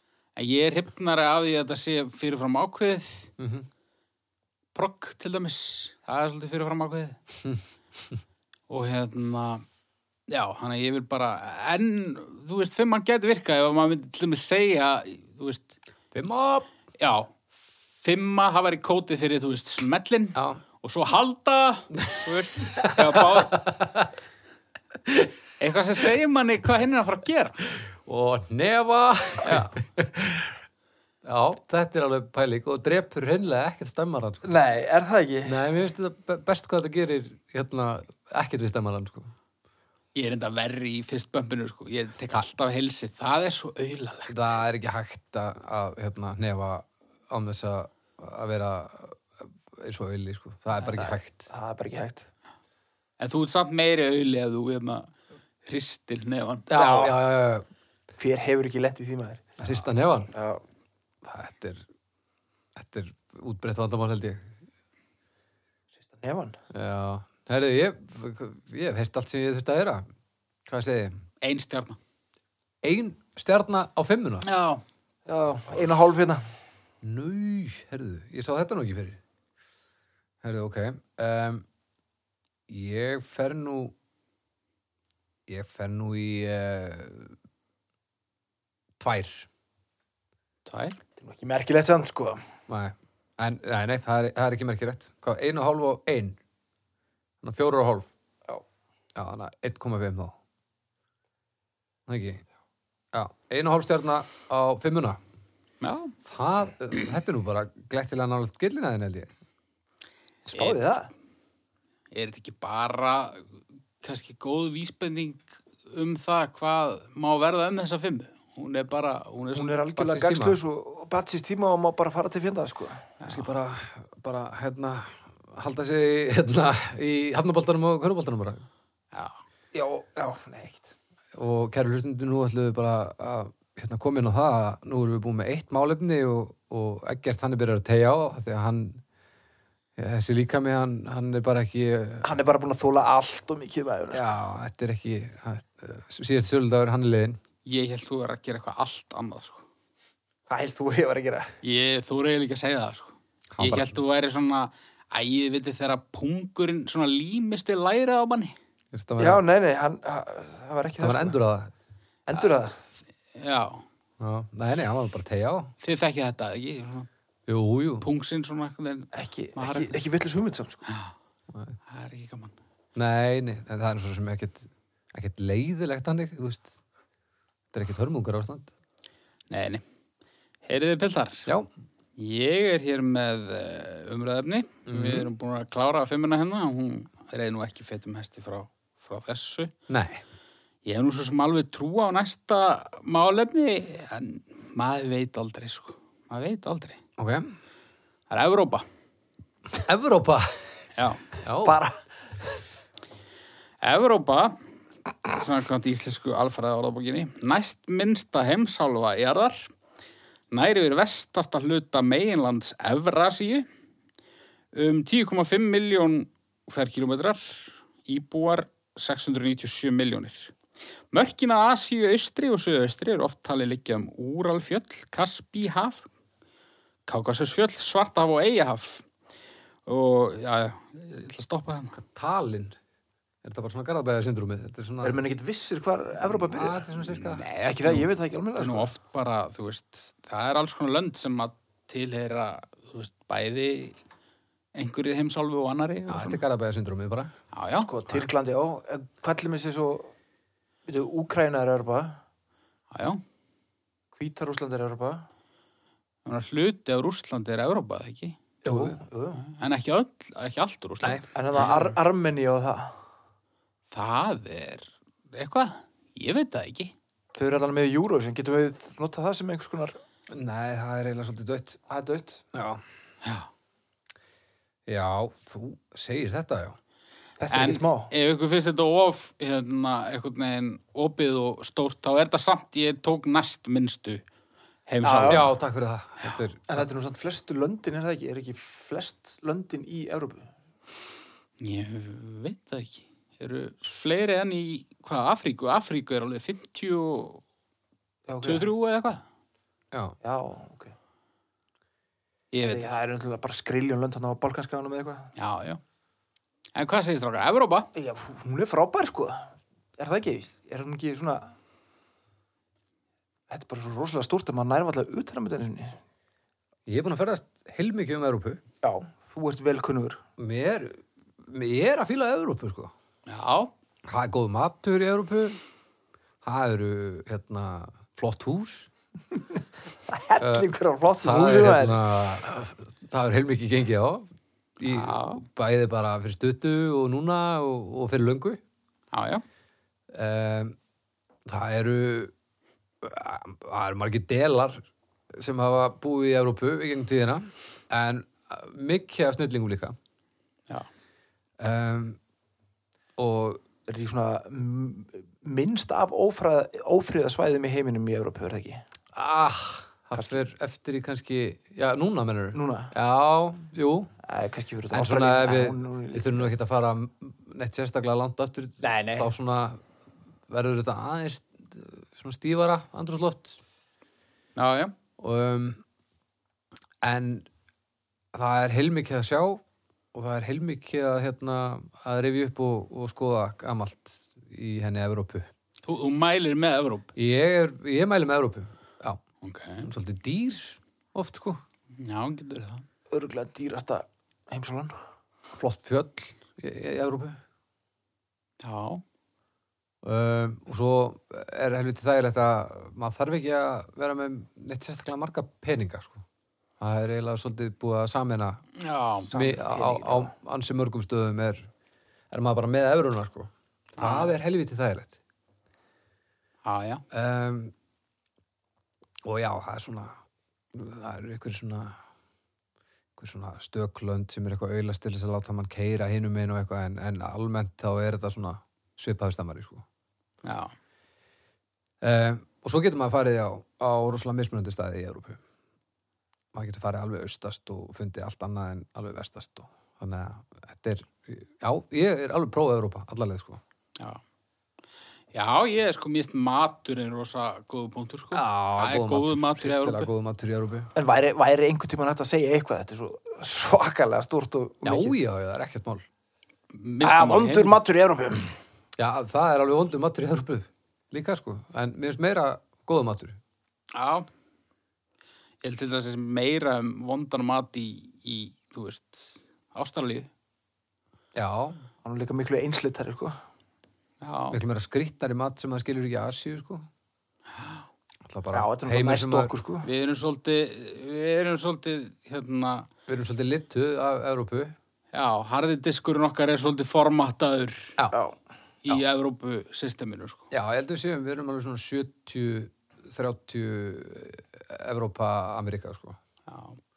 En ég er hrypnari af því að þetta sé fyrirfram ákveðið. mhm Progg til dæmis, það er svolítið fyrirfram ákveðið. og hérna, já, hann að ég vil bara, en, þú veist, fimmann getur virkað ef maður myndi til að segja, þú veist, Fimm upp! já, fimma, það væri kótið fyrir, þú veist, smellin Já, og svo halda, þú veist, já, bá, eitthvað sem segir manni hvað hinn er að fara að gera. og nefa Já, Já, þetta er alveg pæling og drepur hreinlega ekkert stemmarann sko. Nei, er það ekki? Nei, mér finnst þetta be- best hvað þetta gerir hérna, ekkert við stemmarann sko. ég er enda verri í fyrst bömpinu, sko, ég tek alltaf hilsið, það er svo auðalegt. Það er ekki hægt að, að hérna, nefa án þess að að vera eins og auðli sko. það er bara ekki hægt Það er bara ekki hægt. En þú ert samt meiri auðli ef þú hérna hristir nefan. Já, já, já, já, já. Hver hefur ekki lent í því maður? hrista nefan Já. Þetta er, þetta er útbreytt vandamál held ég Sýsta nefan. Já, herru, ég, ég hef heyrt allt sem ég þurfti að heyra Hvað segi ég? Ein stjarna. Ein stjarna á fimmuna? Já. Já, eina hálf hérna. Nú, herðu, ég sá þetta nú ekki fyrir. Herðu, ok. Um, ég fer nú, ég fer nú í uh, tvær. Tvær. Þetta er nú ekki merkilegt samt, sko. Nei, en, nei, nei það, er, það er ekki merkilegt. Hvað, ein og hálf og ein? Þannig að fjóra og hálf. Já. Já, þannig að 1,5 þá. Það ekki? Já, ein og hálf stjarna á fimmuna. Já. Það, þetta er nú bara glættilega nálega gillinæðin held ég. Spáði það. Er þetta ekki bara kannski góð vísbending um það hvað má verða um þessa fimmu? Hún er bara, hún er Hún svona, er algjörlega Batsins tíma. gagslaus og batsist tíma og má bara fara til fjandað, sko. kannski bara, bara hérna, halda sig í, hérna, í hafnaboltanum og köruboltanum bara. já, Já, já, neitt. Og kæru hlustundi, nú ætlum við bara að hérna, koma inn á það að nú erum við búin með eitt málefni og, og Eggert hann er byrjar að tegja á af því að hann, þessi líkami, hann, hann er bara ekki, Hann er bara búin að þóla allt og mikið maður. já, þetta er ekki, síðast söludagur hann er liðin. ég held þú er að gera eitthvað allt annað, sko. Hvað helst þú hefur að gera? Ég, þú reyði líka að segja það, sko. Hann ég bara- held þú væri svona, æ, ég veit þegar pungurinn svona límisti lærið á manni. Það Já, var, nei, nei, hann, hann, það var ekki það var sko. endur að það. Endur að það. Já, Já, nei, nei, hann var bara að tegja á. þið þekkið þetta, ekki? Svona, Jú, jú. pungsinn svona, einhvern veginn. Ekki, Maður ekki, er- ekki villus hugmynd samt, sko. það er ekki gaman. Nei, nei, en það er svo sem ekkert, ekkert leiðilegt hannig, þú veist. Þetta er ekkert hörmungar ástand. Nei, nei. Heyriði piltar, Já, ég er hér með eh, umræðefni. Mhm. Við erum búin að klára fimmuna hennar. Hún reyði nú ekki fetum hesti frá, frá þessu. nei. Ég hef nú svo sem alveg trúa á næsta málefni, en maður veit aldrei, sko. Maður veit aldrei. Ok. Það er Evrópa. Evrópa. Já. Já, Bara, Evrópa, samkvæmt íslensku alfræða orðabókinni, næst minnsta heimsálfa jarðar, næri við vestasta hluta meginlands Evrasíu, um 10,5 miljón ferkilometrar, íbúar 697 miljónir. Mörkin að Asíu austri og söðaustri eru oft talið liggja um Úralfjöll, Kaspíhaf, Kákasusfjöll, Svartahaf og Eyjahaf. Og, já, já, ég ætla að stoppa þarna. hvað talinn? Er þetta bara svona garðabæða syndrúmið? Þetta er svona... erum við ekki vissir hvar Evrópa Að, byrjar? þetta er svona sirka. Nei, Ekki það, ég veit það ekki alveg. það er nú Sko. oft bara, þú veist, það er alls konar lönd sem að tilheyra, þú veist, bæði einhverju heimsálfu og annari. Já, og þetta svona. er garðabæða syndrúmið bara. já, já, Sko, Tyrklandi, já, en hvað til mér sér svo, veitu, Úkræna er Evrópa, já, já. Hvítarúsland er Evrópa, Þannig að hluti af Rússlandi er Európa, það ekki? Jú, jú, jú. En ekki, öll, ekki allt Nei. Rússlandi. en það Ar Armeni og það. Það er eitthvað, ég veit það ekki. Þau eru allan með júru, sem getum við notað það sem einhvers konar, Nei, það er eiginlega svolítið dött. það er dött. Já. Já. Já, þú segir þetta, já. Þetta er En ekki smá. ef ykkur finnst þetta of, hérna, einhvern veginn opið og stórt, þá er þetta samt, ég tók næst minnstu heimsálfu. Já. Já, takk fyrir það. Þetta er... En þetta er nú samt flestu löndin, er það ekki? Er ekki flest löndin í Evrópu? Ég veit það ekki. Eru fleiri enn í hvað Afríku? Afríku er alveg 50 og Já, ok. 23 eða eitthvað. Já. Já, ok. Ég veit það. Það er náttúrulega bara skriljón lönd hann á Balkanskaganum eða eitthvað. Já, já. En hvað segist rákar? Evrópa? Já, hún er frábær, sko. er það ekki, er hún ekki svona þetta er bara svo rosalega stórt að maður nærfa alltaf utanamöndinni Ég er búin að ferðast heilmikið um Evrópu. já, þú ert velkunnur Mér, mér er að fíla Evrópu, sko. Já, Það er góð matur í Evrópu. Það eru, hérna, flott hús. hellingur á flottum Það er, húsum maður. hérna, það er heilmikið gengið á. Í, Já. bæði bara fyrir stuttu og núna og, og fyrir löngu. já, já. Um, það eru, það eru margir delar sem hafa búið í Evrópu í gegnum tíðina. En mikið af snillingum líka. já. Um, og er því svona m- minnst af ófræð, ófríða svæðum í heiminum í Európu, er það ekki? Ah, það fyrir eftir í kannski Já, núna mennur Núna? Já, jú Æ, kannski fyrir En svona ef við, við við... þurfum nú ekki að fara neitt sérstaklega langt aftur Nei, nei. þá svona verður þetta aðeins eh, svona stífara andrúsloft Já, já. og um, en það er heilmikið að sjá og það er heilmikið að hérna að rifja upp og, og skoða gamalt í henni Evrópu Þú, þú mælir með Evróp. Ég, er, ég mæli með Evrópu Já, hún Ok. er svolítið dýr oft sko Já, getur það. Örgulega dýrasta heimsólan. flott fjöll í, í Evrópu Já. um, og svo er helviti þægilegt að maður þarf ekki að vera með neitt sérstaklega marga peninga sko. það er eiginlega svolítið búið að samina Já. Mi- á, á, á ansi mörgum stöðum er, er maður bara með evruna sko. það er helviti þægilegt Já, já. um, og já, það er svona það eru einhverjir svona einhver svona stöklönd sem er eitthvað auðlast til þess að láta mann keira hinum einu og eitthvað en, en almennt þá er þetta svona svipaðustamari sko. Já. Uh, og svo getur maður farið á, á rosalega mismunandi staði í Európu. Maður getur farið alveg austast og fundið allt annað en alveg vestast. Og, þannig að þetta er, já, ég er alveg prófað Európa, allarleið sko. Já. Já, ég er sko mist maturinn rosa góðu punktur sko. það er góðu matur í Hryllilega Evrópu. góður matur í Európu. En væri, væri einhvern tímann hægt að segja eitthvað, þetta er svo svakalega stórt og og Já, mikið. já, já, það er ekkert mál. Mistum Að á vondur heim. matur í Európu. Já, það er alveg vondur matur í Európu líka sko. En mér finnst meira góðu matur. Já. Ég held til þess meira um vondan mat í, í þú veist, Ástralíu. Já, Hann er líka miklu einslittari, sko. Já. miklu meira skrýttar í mat sem maður skilur ekki í Asíu sko. Já, Já, þetta er náttúrulega næst okkur, sko. Við erum svolítið, við erum svolítið, hérna, Við erum svolítið littuð af Európu. já, harði diskurinn okkar er svolítið formattaður Já, í Evrópu-systeminu, sko. Já, ég held við séum, við erum alveg svona 70, 30 eh, Evrópa, Amerika, sko. Já.